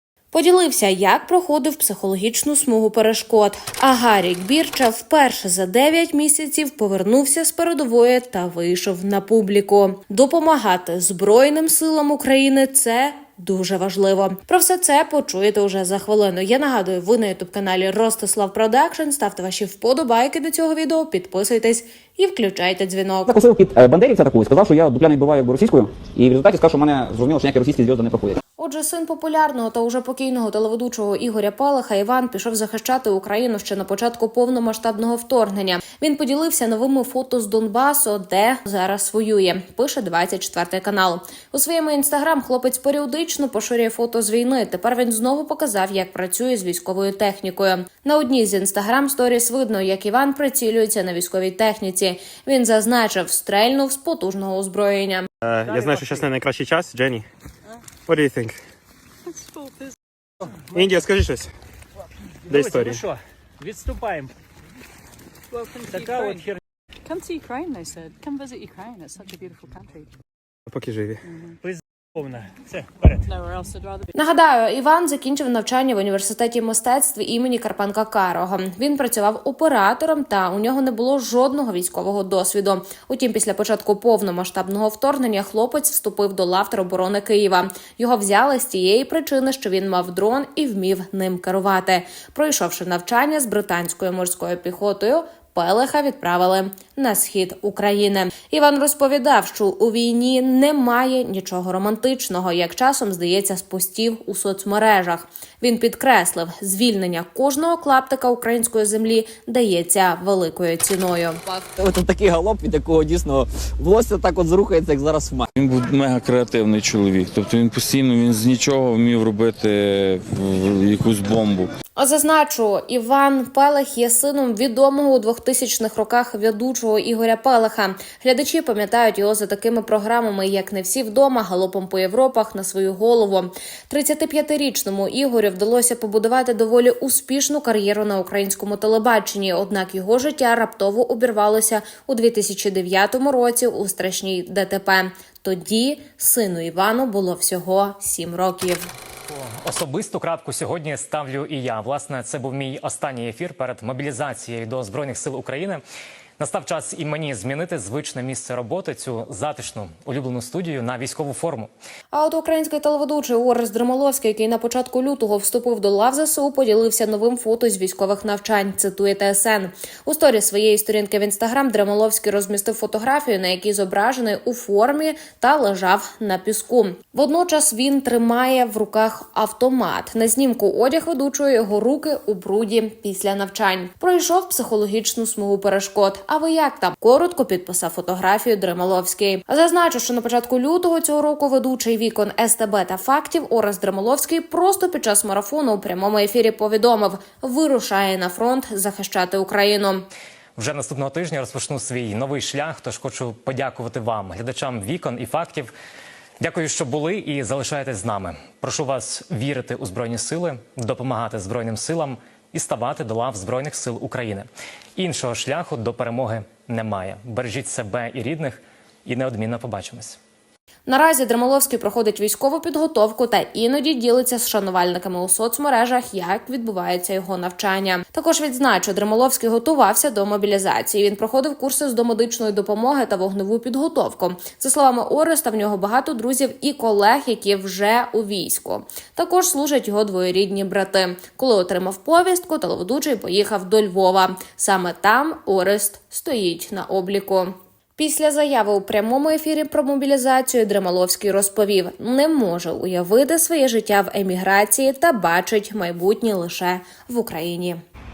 Поділився, як проходив психологічну смугу перешкод. А Гарік Бірча вперше за 9 місяців повернувся з передової та вийшов на публіку. Допомагати Збройним силам України це. Дуже важливо про все це почуєте уже за хвилину. Я нагадую, ви на ютуб каналі Ростислав Продакшн. Ставте ваші вподобайки до цього відео, підписуйтесь і включайте дзвінок. Запросив під е, бандерівця таку сказав, що я дупляний буваю російською, і в результаті сказав, що мене зрозуміло, що ніякі російські зв'язки не проходять. Отже, син популярного та уже покійного телеведучого Ігоря Палаха Іван пішов захищати Україну ще на початку повномасштабного вторгнення. Він поділився новими фото з Донбасу, де зараз воює. Пише 24 канал. У своєму інстаграм хлопець періодично поширює фото з війни. Тепер він знову показав, як працює з військовою технікою. На одній з інстаграм сторіс видно, як Іван прицілюється на військовій техніці. Він зазначив, стрельнув з потужного озброєння. Е, я знаю, що зараз не найкращий час. Дженні, What do you think? Індія, скажи щось. До історії. Ну що, відступаємо. Така от хер... Come to Ukraine, they said. Come visit Ukraine. It's such a beautiful country. Поки живи. Mm-hmm. Все, вперед. Нагадаю, Іван закінчив навчання в університеті мистецтв імені Карпенка Карого. Він працював оператором, та у нього не було жодного військового досвіду. Утім, після початку повномасштабного вторгнення хлопець вступив до лав тероборони Києва. Його взяли з тієї причини, що він мав дрон і вмів ним керувати. Пройшовши навчання з британською морською піхотою. Пелеха відправили на схід України. Іван розповідав, що у війні немає нічого романтичного, як часом здається з постів у соцмережах. Він підкреслив, звільнення кожного клаптика української землі дається великою ціною. Ось такий галоп, від якого дійсно волосся так от зрухається, як зараз в мене. Він був мега креативний чоловік. Тобто він постійно він з нічого вмів робити якусь бомбу. А Зазначу, Іван Пелех є сином відомого у 2000-х роках ведучого Ігоря Пелеха. Глядачі пам'ятають його за такими програмами, як не всі вдома, галопом по Європах на свою голову. 35-річному Ігорю вдалося побудувати доволі успішну кар'єру на українському телебаченні. Однак його життя раптово обірвалося у 2009 році у страшній ДТП. Тоді сину Івану було всього 7 років. Особисту крапку сьогодні ставлю і я. Власне, це був мій останній ефір перед мобілізацією до збройних сил України. Настав час і мені змінити звичне місце роботи, цю затишну улюблену студію на військову форму. А от український телеведучий Орес Дремоловський, який на початку лютого вступив до лав ЗСУ, поділився новим фото з військових навчань. Цитує ТСН. У сторі своєї сторінки в інстаграм Дремоловський розмістив фотографію, на якій зображений у формі та лежав на піску. Водночас він тримає в руках автомат. На знімку одяг ведучого його руки у бруді після навчань. Пройшов психологічну смугу перешкод. А ви як там? Коротко підписав фотографію Дремоловський. Зазначу, що на початку лютого цього року ведучий вікон СТБ та фактів Орес Дремоловський просто під час марафону у прямому ефірі повідомив: вирушає на фронт захищати Україну. Вже наступного тижня розпочну свій новий шлях. Тож хочу подякувати вам, глядачам вікон і фактів. Дякую, що були і залишаєтесь з нами. Прошу вас вірити у збройні сили, допомагати збройним силам і ставати до лав збройних сил України. Іншого шляху до перемоги немає. Бережіть себе і рідних, і неодмінно побачимось. Наразі Дремоловський проходить військову підготовку та іноді ділиться з шанувальниками у соцмережах, як відбувається його навчання. Також відзначу, Дремоловський готувався до мобілізації. Він проходив курси з домедичної допомоги та вогневу підготовку. За словами Ореста, в нього багато друзів і колег, які вже у війську. Також служать його двоєрідні брати. Коли отримав повістку, телеведучий поїхав до Львова. Саме там Орест стоїть на обліку. Після заяви у прямому ефірі про мобілізацію Дремаловський розповів, не може уявити своє життя в еміграції та бачить майбутнє лише в Україні.